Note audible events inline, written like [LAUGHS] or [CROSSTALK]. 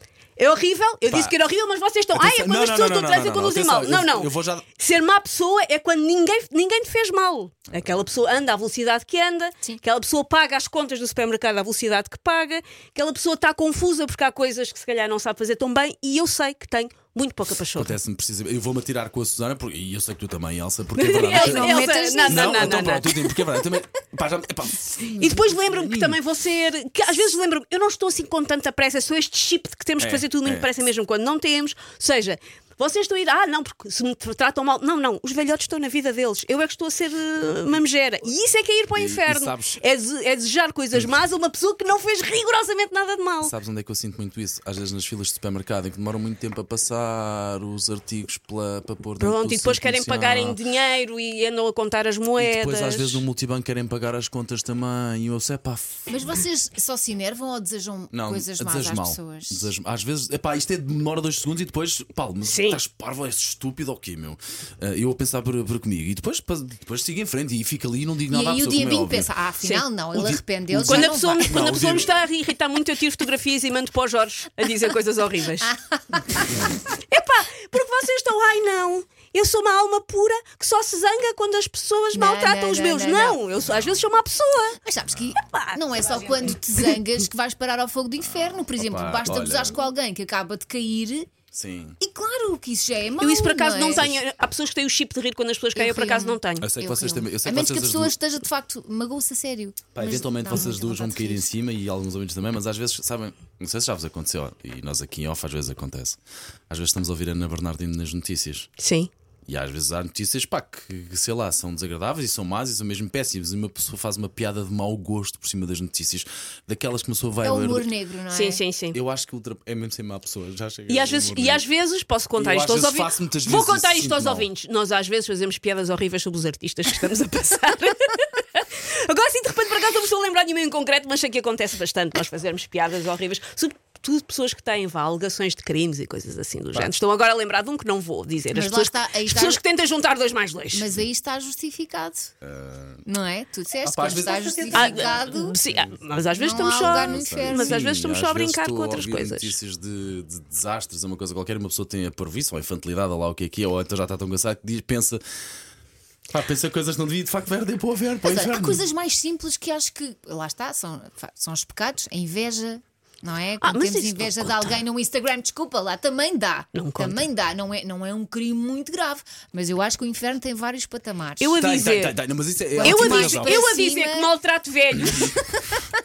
É horrível, eu disse que era horrível, mas vocês estão. [LAUGHS] Ai, é Atenção- quando não, não, as pessoas não, estão não, atrás e não, não, conduzem atenção, mal. Não, eu- não. eu vou já- Ser má pessoa é quando ninguém, ninguém te fez mal. Aquela pessoa anda à velocidade que anda, Sim. aquela pessoa paga as contas do supermercado à velocidade que paga, aquela pessoa está confusa porque há coisas que se calhar não sabe fazer tão bem e eu sei que tenho muito pouca paixão. Acontece-me precisamente. Eu vou-me atirar com a Susana porque- e eu sei que tu também, Elsa, [LAUGHS] porque é verdade. Elsa, não Elsa, metas não, nisso. não, não, então não, não. pronto, eu digo, porque é verdade. Também, epá, já, epá, E depois Uhum. lembro-me que também vou ser. Que às vezes lembro-me, eu não estou assim com tanta pressa, sou este chip de que temos É, que fazer tudo é. muito depressa mesmo quando não temos. Ou seja, vocês estão a ir, ah, não, porque se me tratam mal. Não, não, os velhotes estão na vida deles. Eu é que estou a ser eh, mamegera. E isso é que é ir para o E- e inferno. sabes- É, dese- é desejar coisas más a uma pessoa que não fez rigorosamente nada de mal. Sabes onde é que eu sinto muito isso? Às vezes nas filas de supermercado em que demoram muito tempo a passar os artigos pela, para pôr dentro Pronto, do e depois centro querem comercial. pagar em dinheiro e andam a contar as E moedas. depois às vezes no multibanco querem pagar as contas também. E eu sei, pá, f- mas vocês só se enervam ou desejam não, coisas más desejo às mal. pessoas? Desejo- às vezes, epá, isto é, demora dois segundos e depois, pá, mas Sim. estás parvo, és estúpido ou quê, meu? Ah, eu a pensar por, por comigo. E depois, pa- depois sigo em frente e fico ali e não digo E nada à aí o pessoa. como é diabinho óbvio. pensa, ah, afinal não, O ele di- arrependeu-se. Quando já a não pessoa, vai. me- quando Não, a pessoa me digo- está a irritar muito, eu tiro fotografias e mando para o Jorge a dizer coisas horríveis. [LAUGHS] Epá, porque vocês estão, ai não, eu sou uma alma pura que só se zanga quando as pessoas Não, maltratam não, os não, meus. não, Não, eu sou- às vezes sou uma pessoa. Mas sabes que Epá, não é só quando te zangas que vais parar ao fogo do inferno. Por exemplo, Opa, basta olha. gozares com alguém que acaba de cair "Ah, Sim. e claro que isso já é mau. Eu isso por acaso não, é? tenho. Há pessoas que têm o chip de rir quando as pessoas caem, eu, um." por rio-me. acaso não tenho. Eu sei que vocês rio-me. também. Eu sei a que menos que a vocês as pessoa duas- esteja de facto magoou-se a sério. Pá, Mas é eventualmente dá vocês muita duas vão vontade de cair em rir. cima e alguns ouvintes também, mas às vezes, sabem, não sei se já vos aconteceu, e nós aqui em off às vezes acontece. Às vezes estamos a ouvir a Ana Bernardino nas notícias. Sim. E às vezes há notícias, pá, que, que, sei lá, são desagradáveis e são más e são mesmo péssimas. E uma pessoa faz uma piada de mau gosto por cima das notícias, daquelas que uma pessoa vai É o ler. humor negro, não é? Sim, sim, sim. Eu acho que ultra... é mesmo sem má pessoa, já chega E ao às, vezes, humor e negro. às vezes posso contar Eu às isto aos vezes faço muitas ouvintes. vezes Vou isso, contar isto sinto aos mal. ouvintes. Nós às vezes fazemos piadas horríveis sobre os artistas que estamos a passar. [LAUGHS] Agora sim, de repente, por acaso, não me estou a lembrar de nenhum em concreto, mas sei que acontece bastante nós fazermos piadas horríveis. Sobretudo pessoas que têm vá, alegações de crimes e coisas assim do género. Estou agora a lembrar de um que não vou dizer. Mas as lá pessoas, está, que, aí as está- pessoas que tentam juntar dois mais dois. Mas aí está justificado. Não é? Tu disseste Ah. Opa, às quando vezes está há certeza. Ah, justificado. sim, ah, mas às vezes Não estamos há só. lugar no inferno. Mas às vezes Sim, estamos só a vezes brincar estou com outras ouvir coisas. notícias de, de desastres, uma coisa qualquer, uma pessoa tem a parvice ou a infantilidade, ou lá o que é que é, ou então já está tão cansado que diz, pensa. Pá, pensa coisas que não devia de facto verdem para o é, ver, para o Mas olha, há inferno. coisas mais simples que acho que. Lá está, são, são os pecados. A inveja, Não é? Ah, Quando mas temos isso não inveja de conta. alguém no Instagram, desculpa lá, também dá. Não conta. também dá, não é, não é um crime muito grave. Mas eu acho que o inferno tem vários patamares. Eu a Tem, dizer. tem, tem, tem. Não, mas isso é- é Eu a, ótima dizer, razão. eu a Para dizer cima. que maltrato velhos